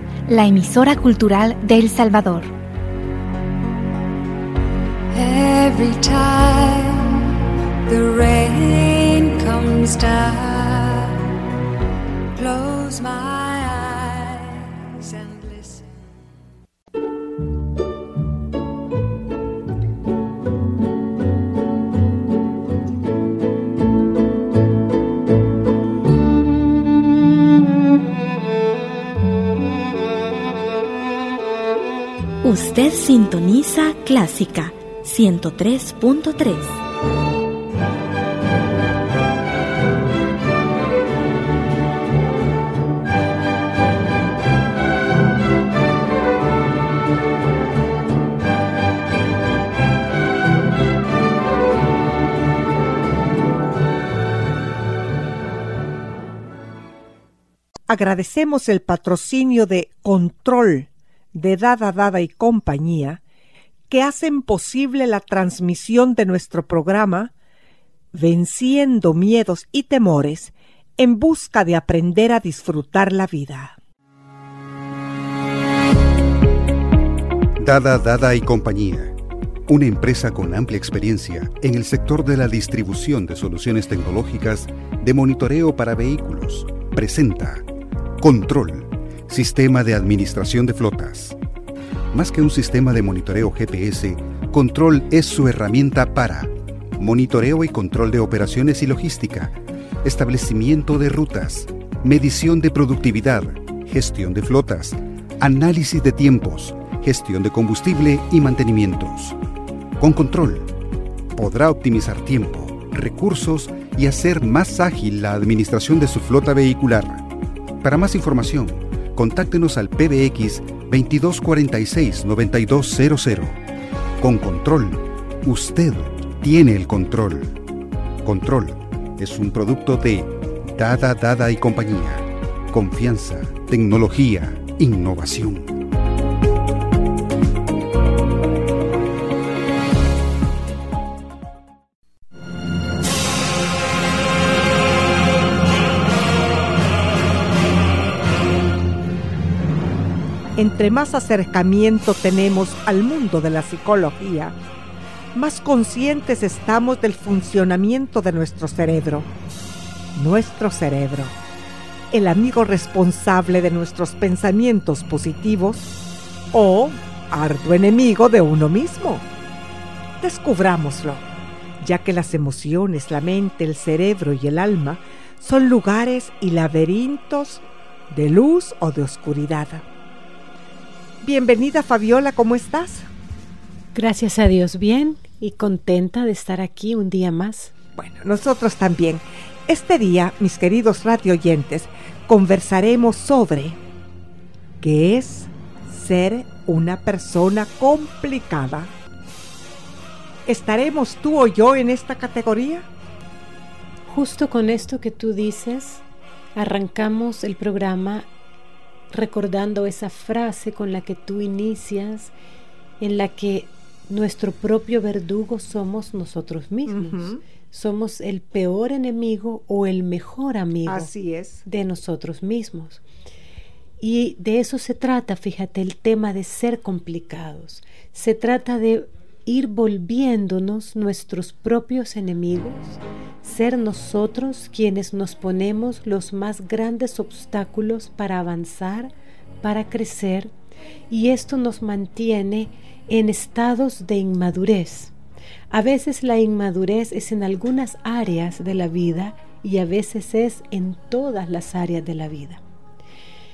la emisora cultural de El Salvador. Every time the rain comes down, close my Usted sintoniza Clásica 103.3. Agradecemos el patrocinio de Control de Dada Dada y compañía que hacen posible la transmisión de nuestro programa Venciendo miedos y temores en busca de aprender a disfrutar la vida. Dada Dada y compañía, una empresa con amplia experiencia en el sector de la distribución de soluciones tecnológicas de monitoreo para vehículos, presenta Control, Sistema de Administración de Flotas. Más que un sistema de monitoreo GPS, Control es su herramienta para monitoreo y control de operaciones y logística, establecimiento de rutas, medición de productividad, gestión de flotas, análisis de tiempos, gestión de combustible y mantenimientos. Con Control, podrá optimizar tiempo, recursos y hacer más ágil la administración de su flota vehicular. Para más información, contáctenos al PBX 2246-9200. Con Control, usted tiene el control. Control es un producto de Dada Dada y compañía. Confianza, tecnología, innovación. Entre más acercamiento tenemos al mundo de la psicología, más conscientes estamos del funcionamiento de nuestro cerebro. Nuestro cerebro, el amigo responsable de nuestros pensamientos positivos o arduo enemigo de uno mismo. Descubrámoslo, ya que las emociones, la mente, el cerebro y el alma son lugares y laberintos de luz o de oscuridad. Bienvenida Fabiola, ¿cómo estás? Gracias a Dios, bien y contenta de estar aquí un día más. Bueno, nosotros también. Este día, mis queridos radio oyentes, conversaremos sobre qué es ser una persona complicada. ¿Estaremos tú o yo en esta categoría? Justo con esto que tú dices, arrancamos el programa recordando esa frase con la que tú inicias, en la que nuestro propio verdugo somos nosotros mismos. Somos el peor enemigo o el mejor amigo Así es. de nosotros mismos. Y de eso se trata, fíjate, el tema de ser complicados. Se trata de ir volviéndonos nuestros propios enemigos, ser nosotros quienes nos ponemos los más grandes obstáculos para avanzar, para crecer, y esto nos mantiene en estados de inmadurez. A veces la inmadurez es en algunas áreas de la vida y a veces es en todas las áreas de la vida.